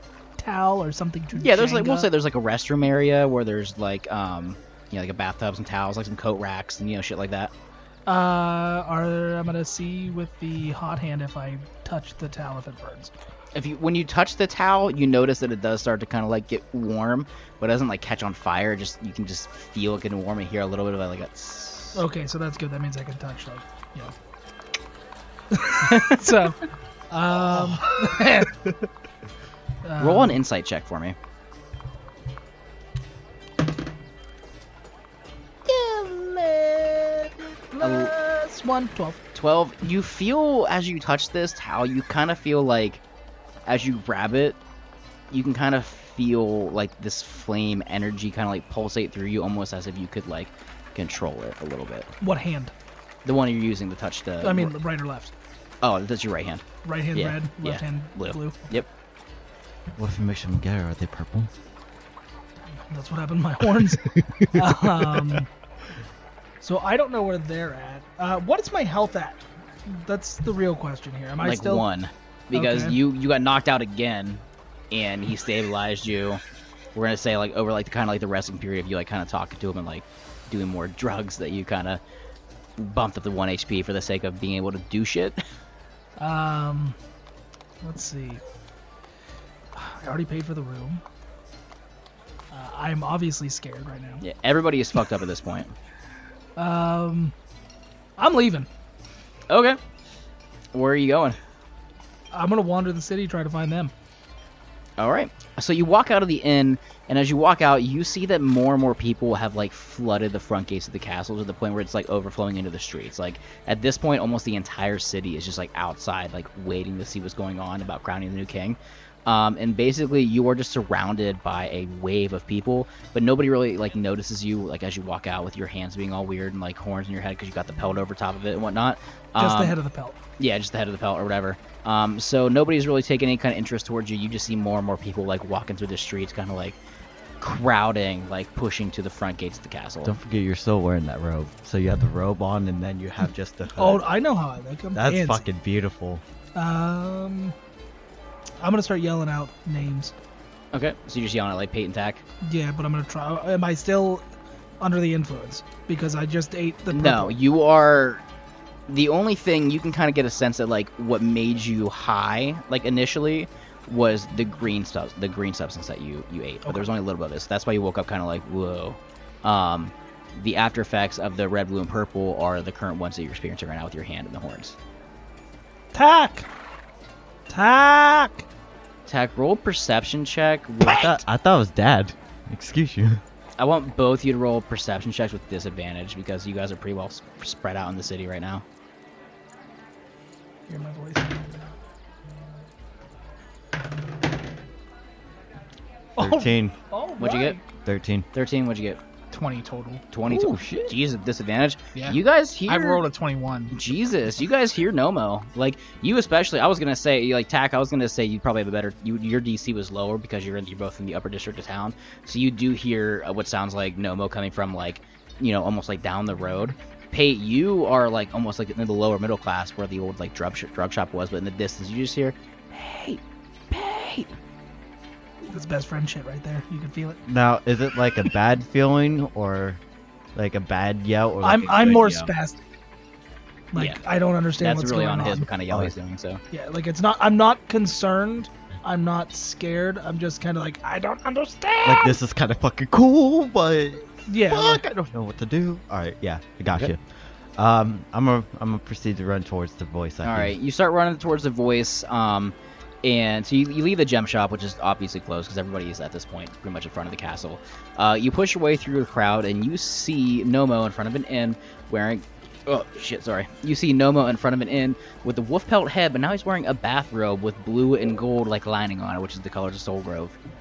towel or something to? Yeah, there's like we'll Jenga? say there's like a restroom area where there's like um you know like a bathtub, some towels, like some coat racks, and you know shit like that. Uh, are I'm gonna see with the hot hand if I touch the towel if it burns. if you when you touch the towel you notice that it does start to kind of like get warm but it doesn't like catch on fire just you can just feel it getting warm and hear a little bit of like a tss. Okay, so that's good. That means I can touch like you know. so, um, uh, roll an insight check for me A l- It's one, 12. 12 you feel as you touch this how you kind of feel like as you grab it you can kind of feel like this flame energy kind of like pulsate through you almost as if you could like control it a little bit What hand? the one you're using to touch the I mean, right or left? oh that's your right hand Right hand Yeah, red, left yeah, hand blue. blue. yep What if we mix them together? Are they purple? That's what happened to my horns. um, so I don't know where they're at. Uh, what is my health at? That's the real question here. Am I like still one because Okay. you you got knocked out again and he stabilized you we're gonna say like over like the kind of like the resting period of you like kind of talking to him and like doing more drugs that you kind of bumped up to 1 hp for the sake of being able to do shit Um, let's see. I already paid for the room. Uh, I'm obviously scared right now. yeah everybody is fucked up at this point Um, I'm leaving. okay where are you going I'm gonna wander the city try to find them. All right. So you walk out of the inn, and as you walk out, you see that more and more people have like flooded the front gates of the castle to the point where it's like overflowing into the streets. Like at this point, almost the entire city is just like outside, like waiting to see what's going on about crowning the new king. Um, and basically, you are just surrounded by a wave of people, but nobody really like notices you like as you walk out with your hands being all weird and like horns in your head because you got the pelt over top of it and whatnot. Just the Um, head of the pelt. yeah, just the head of the pelt or whatever. Um, so nobody's really taking any kind of interest towards you. You just see more and more people like walking through the streets, kind of like crowding, like pushing to the front gates of the castle. Don't forget you're still wearing that robe. So you have the robe on and then you have just the hood. Oh, I know how I look. I'm That's fancy. fucking beautiful. Um, I'm gonna start yelling out names. Okay, so you're just yelling at like Peyton Tack. Yeah, but I'm gonna try. Uh, Am I still under the influence? Because I just ate the. No, purple. you are. The only thing you can kind of get a sense that like what made you high, like initially, was the green stuff, the green substance that you you ate. But there was only a little bit of this. That's why you woke up kind of like whoa. Um, the after effects of the red, blue, and purple are the current ones that you're experiencing right now with your hand and the horns. Tack. Tack. Attack roll perception check. With, I thought, I thought it was dad. Excuse you. I want both you to roll perception checks with disadvantage because you guys are pretty well s- spread out in the city right now. Hear my voice. Oh, 13. all What'd you right. 13. 13, what'd you get? 20 total. 20 Ooh, shit. Jesus, disadvantage? Yeah. You guys here. I rolled a 21. Jesus, you guys hear Nomo. Like, you especially, I was going to say, like, Tack, I was going to say you probably have a better, you, your DC was lower because you're, in, you're both in the upper district of town. So you do hear uh, what sounds like Nomo coming from, like, you know, almost like down the road. Pate, you are, like, almost like in the lower middle class where the old, like, drug, sh- drug shop was, but in the distance, you just hear, Pate, Pate. That's best friend shit right there. You can feel it. Now, is it like a bad feeling or like a bad yell? Or like I'm a I'm good more yell? spastic. Like Yeah. I don't understand That's what's really going on on. his, what kind of yell he's doing, so. Yeah, like it's not. I'm not concerned. I'm not scared. I'm just kind of like I don't understand. Like, this is kind of fucking cool, but Yeah. like- fuck, I don't know what to do. All right, yeah, I got Okay. you. Um, I'm gonna I'm gonna proceed to run towards the voice. I All hear. right, you start running towards the voice, um, and so you, you leave the gem shop, which is obviously closed because everybody is at this point pretty much in front of the castle. Uh, you push your way through the crowd, and you see Nomo in front of an inn wearing. Oh shit! Sorry. You see Nomo in front of an inn with the wolf pelt head, but now he's wearing a bathrobe with blue and gold like lining on it, which is the colors of Soul Grove.